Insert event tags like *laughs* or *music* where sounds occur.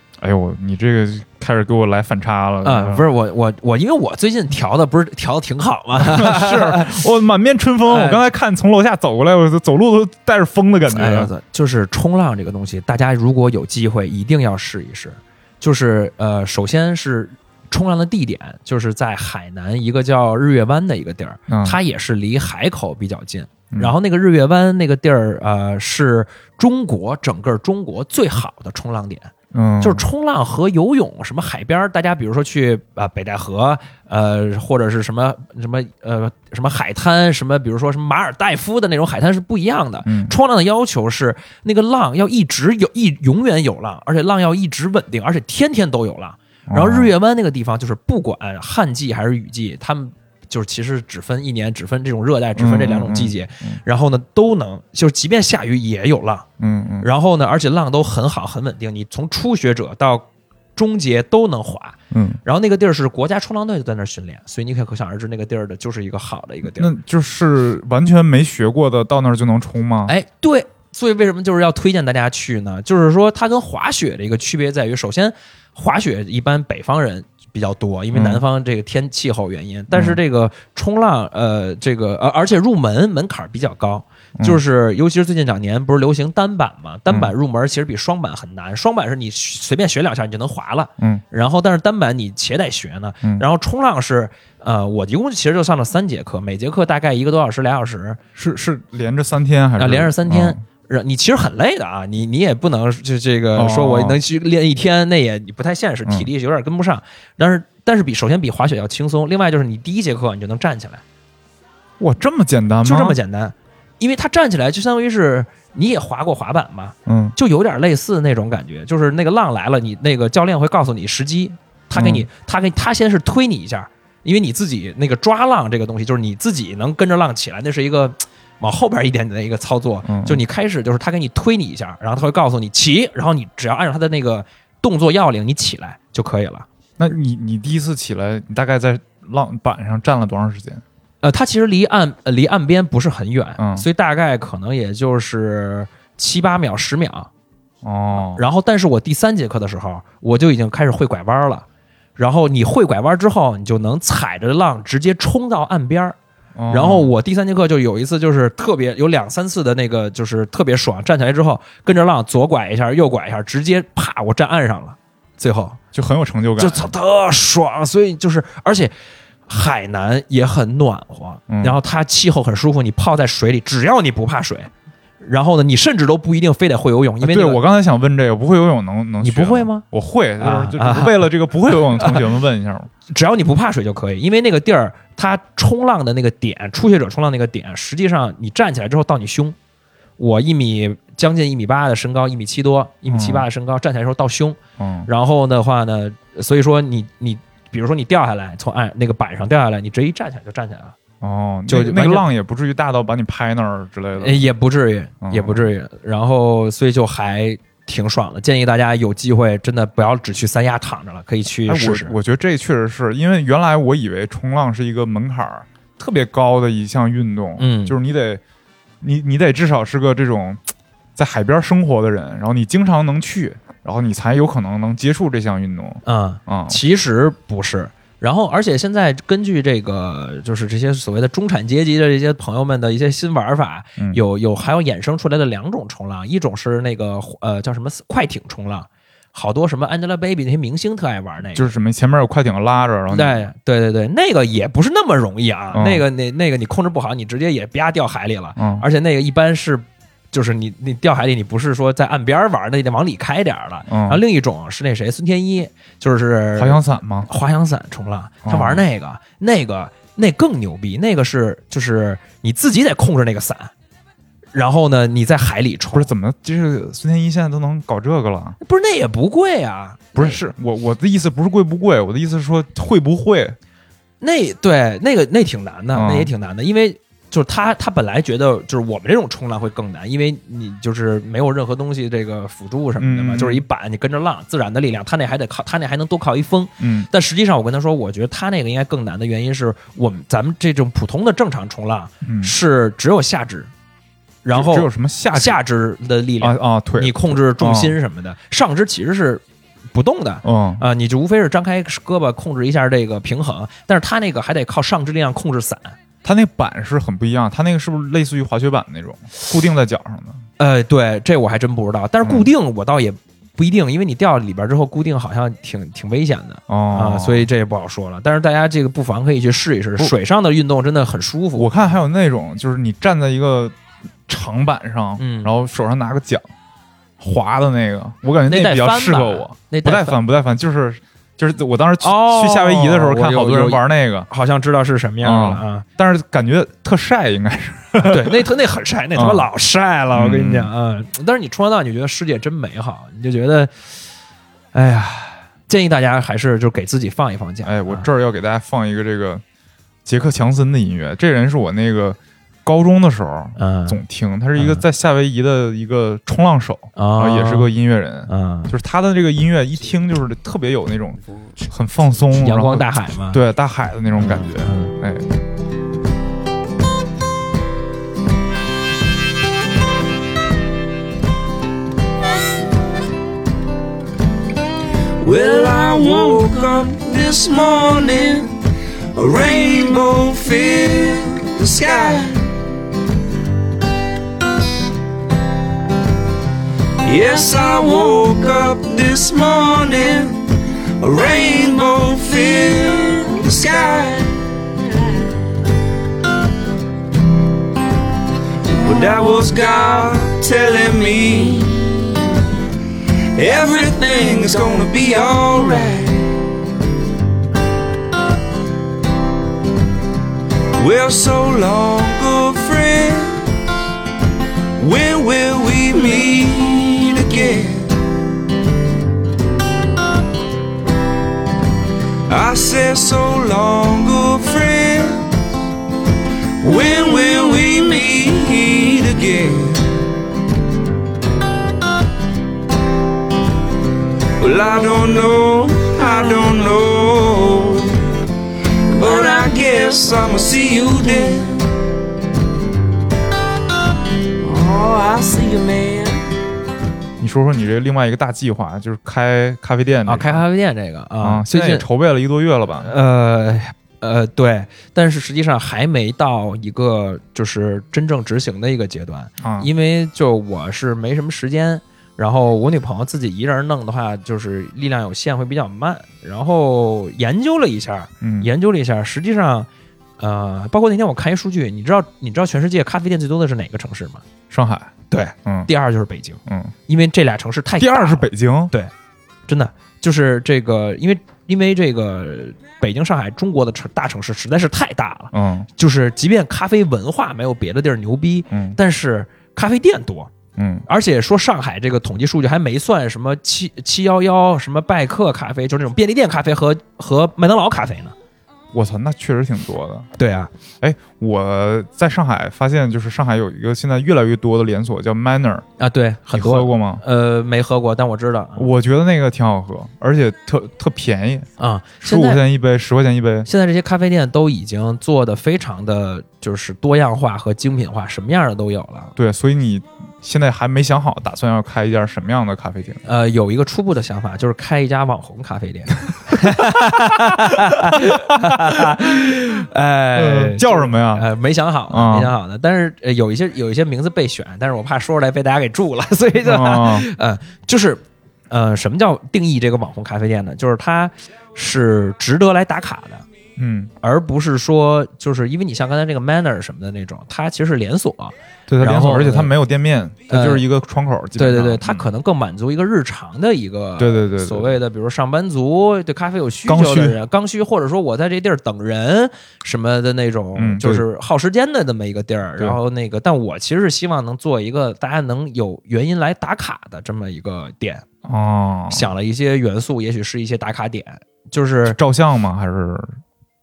哎呦，我你这个开始给我来反差了嗯啊，不是是我我我，因为我最近调的不是调的挺好哎嘛， *laughs* 是，我满面春风。哎我刚才看从楼下走过来，我走路都带着风的感 *laughs* 哎呀觉。，就是冲浪这个东西，大家如果有机会一定要试一试。就是呃，首先是冲浪的地点，就是在海南一个叫日月湾的一个地儿，嗯它也是离海口比较近。嗯然后那个日月湾那个地儿，呃，是中国整个中国最好的冲浪点，嗯，就是冲浪和游泳，什么海边儿，大家比如说去啊、呃北戴河，呃，或者是什么什么呃什么海滩，什么比如说什么马尔代夫的那种海滩是不一样的。嗯冲浪的要求是那个浪要一直有一永远有浪，而且浪要一直稳定，而且天天都有浪。然哦后日月湾那个地方就是不管旱季还是雨季，他们就是其实只分一年，只分这种热带，只分这两嗯种季节。然后呢，都能就是即便下雨也有浪。嗯嗯，然后呢，而且浪都很好，很稳定。你从初学者到中阶都能滑。嗯，然后那个地儿是国家冲浪队就在那儿训练，所以你可可想而知，那个地儿的就是一个好的一个地那儿。就是完全没学过的，到那儿就能冲吗？哎，对，所以为什么就是要推荐大家去呢？就是说它跟滑雪的一个区别在于，首先滑雪一般北方人比较多，因为嗯南方这个天气候原因。但是这个冲浪，呃，这个呃，而且入门门槛比较高，嗯就是尤其是最近两年不是流行单板嘛，单板嗯入门其实比双板很难，双板是你随便学两下你就能滑了。嗯然后，但是单板你且得学呢。嗯然后冲浪是，呃，我一共其实就上了三节课，每节课大概一个多小时、俩小时，是是连着三天还是？啊，连着三天嗯。然你其实很累的啊，你你也不能就这个哦说我能去练一天，那也不太现实，嗯体力有点跟不上。但是但是比首先比滑雪要轻松，另外就是你第一节课你就能站起来，哇，这么简单啊吗？就这么简单，因为它站起来就相当于是你也滑过滑板嘛，嗯就有点类似那种感觉，就是那个浪来了，你那个教练会告诉你时机，他嗯给你，他给他先是推你一下，因为你自己那个抓浪这个东西，就是你自己能跟着浪起来，那是一个嘖往后边一点点的一个操作嗯，就你开始就是他给你推你一下，然后他会告诉你起，然后你只要按照他的那个动作要领，你起来就可以了。那你你第一次起来，你大概在浪板上站了多长时间？呃，它其实离岸呃离岸边不是很远，嗯所以大概可能也就是七八秒、十秒，哦，然后，但是我第三节课的时候，我就已经开始会拐弯了。然后你会拐弯之后，你就能踩着浪直接冲到岸边儿。哦然后我第三节课就有一次，就是特别有两三次的那个，就是特别爽，站起来之后跟着浪左拐一下，右拐一下，直接啪，我站岸上了。最后就很有成就感，就操特爽，所以就是而且。海南也很暖和，嗯然后它气候很舒服，你泡在水里，只要你不怕水，然后呢，你甚至都不一定非得会游泳，因为、那啊对个、我刚才想问这个，不会游泳能能你学不会吗？我会，就是啊 *laughs* 就是为了这个不会游泳的同学们问一下嘛。只要你不怕水就可以，因为那个地儿它冲浪的那个点，初学者冲浪那个点，实际上你站起来之后到你胸，我一米将近一米八的身高，一米七多，一米七八的身高，站起来的时候到胸，嗯然后的话呢，所以说你你比如说你掉下来，从岸那个板上掉下来，你直接一站起来就站起来了，哦，就那个那完个全浪也不至于大到把你拍那儿之类呃的。也不至于，嗯也不至于，然后所以就还挺爽的，建议大家有机会真的不要只去三亚躺着了，可以去哎，试试我。我觉得这确实是因为原来我以为冲浪是一个门槛儿特别高的一项运动，嗯就是你得你你得至少是个这种在海边生活的人，然后你经常能去，然后你才有可能能接触这项运动嗯，啊。其实不是。然后，而且现在根据这个，就是这些所谓的中产阶级的这些朋友们的一些新玩法，嗯有有还有衍生出来的两种冲浪，一种是那个呃叫什么快艇冲浪，好多什么 Angelababy 那些明星特爱玩那个。就是什么前面有快艇拉着，然后你对对对对，那个也不是那么容易啊，嗯那个那那个你控制不好，你直接也啪掉海里了，嗯而且那个一般是。就是你，你掉海里，你不是说在岸边玩，那你得往里开点儿了。嗯然后另一种是那谁，孙天一，就是滑翔伞吗？滑翔伞冲浪，他哦玩那个，那个那更牛逼，那个是就是你自己得控制那个伞，然后呢你在海里冲，不是怎么，就是孙天一现在都能搞这个了？不是那也不贵啊，不是，是我我的意思不是贵不贵，我的意思是说会不会？那对那个那挺难的，嗯那也挺难的，因为。就是他，他本来觉得就是我们这种冲浪会更难，因为你就是没有任何东西这个辅助什么的嘛，嗯嗯嗯就是一板你跟着浪，自然的力量，他那还得靠他那还能多靠一风，嗯但实际上，我跟他说，我觉得他那个应该更难的原因是我们咱们这种普通的正常冲浪嗯，是只有下肢，然后只有什么下肢下肢哦的力啊量，啊腿你控制重心什么的，上肢其实是不动的。嗯啊、你就无非是张开胳膊控制一下这个平衡，但是他那个还得靠上肢力量控制伞。它那板是很不一样，它那个是不是类似于滑雪板那种，固定在脚上的？呃，对，这我还真不知道。但是固定我倒也不一定，因为你掉里边之后固定好像挺挺危险的啊、哦，所以这也不好说了。但是大家这个不妨可以去试一试，不水上的运动真的很舒服。我看还有那种，就是你站在一个长板上，嗯然后手上拿个桨滑的那个，我感觉那带比较帆适合吧我。那不带帆帆，不带帆，就是就是我当时去、哦去夏威夷的时候，看好多我有人有玩那个，好像知道是什么样了啊。但是感觉特晒，应该是。 *laughs* 对，那特那很晒，那他妈嗯老晒了，我跟你讲啊。但是你冲浪道，你觉得世界真美好，你就觉得，哎呀，建议大家还是就给自己放一放假。哎，我啊这儿要给大家放一个这个杰克强森的音乐，这人是我那个高中的时候嗯总听，他是一个嗯在夏威夷的一个冲浪手，然啊后也是个音乐人。嗯就是他的这个音乐一听就是特别有那种很放松，阳光大然后海嘛。对大海的那种感觉。嗯哎， Well, I woke up this this morning, a rainbow filled the sky. Yes, I woke up this morning, a rainbow filled the sky. But that was God telling me everything's gonna be alright. Well, so long, good friend. When will we meet again? I said, so long, good friend. When will we meet again? Well, I don't know, I don't know. But I guess I'ma see you then. Oh, I'll see you, man. 你说说你这另外一个大计划，就是开咖啡店这啊，个开咖啡店这个啊啊，，现最在也近筹备了一个多月了吧？呃呃对，但是实际上还没到一个就是真正执行的一个阶段，啊，因为就我是没什么时间，然后我女朋友自己一个人弄的话，就是力量有限，会比较慢。然后研究了一下，嗯，研究了一下，实际上，呃，包括那天我看一数据，你知道你知道全世界咖啡店最多的是哪个城市吗？上海，对，嗯第二就是北京，嗯，因为这俩城市太第大二了是北京，真的就是这个，因为因为这个北京、上海，中国的城大城市实在是太大了，嗯就是即便咖啡文化没有别的地儿牛逼，嗯但是咖啡店多，嗯而且说上海这个统计数据还没算什么七七幺幺、什么拜客咖啡，就是那种便利店咖啡和和麦当劳咖啡呢。我操，那确实挺多的。对啊，哎，我在上海发现，就是上海有一个现在越来越多的连锁叫 Manner，啊对，很你喝多。嗯过吗？呃，没喝过，但我知道我觉得那个挺好喝，而且特特便宜，啊。十现五块在钱一杯，十块钱一杯。现在这些咖啡店都已经做的非常的就是多样化和精品化，什么样的都有了。对，所以你现在还没想好打算要开一家什么样的咖啡厅？呃，有一个初步的想法，就是开一家网红 *laughs* 咖啡店。哎，叫什么呀？呃，没想好呢，啊没想好呢。但是、呃、有一些有一些名字备选，但是我怕说出来被大家给注了，所以就、啊，呃，就是呃，什么叫定义这个网红咖啡店呢？就是它是值得来打卡的，嗯，而不是说就是因为你像刚才这个 Manner 什么的那种，它其实是连锁，对，它连然后锁，而且它呢没有店面，它呃就是一个窗口。基对本对上嗯对，它可能更满足一个日常的一个对对对对所谓的比如上班族对咖啡有需刚求需的人刚需，或者说我在这地儿等人什么的那种，嗯对就是耗时间的那么一个地儿。对然后那个，但我其实是希望能做一个大家能有原因来打卡的这么一个店，嗯哦，想了一些元素，也许是一些打卡点，就是照相吗？还是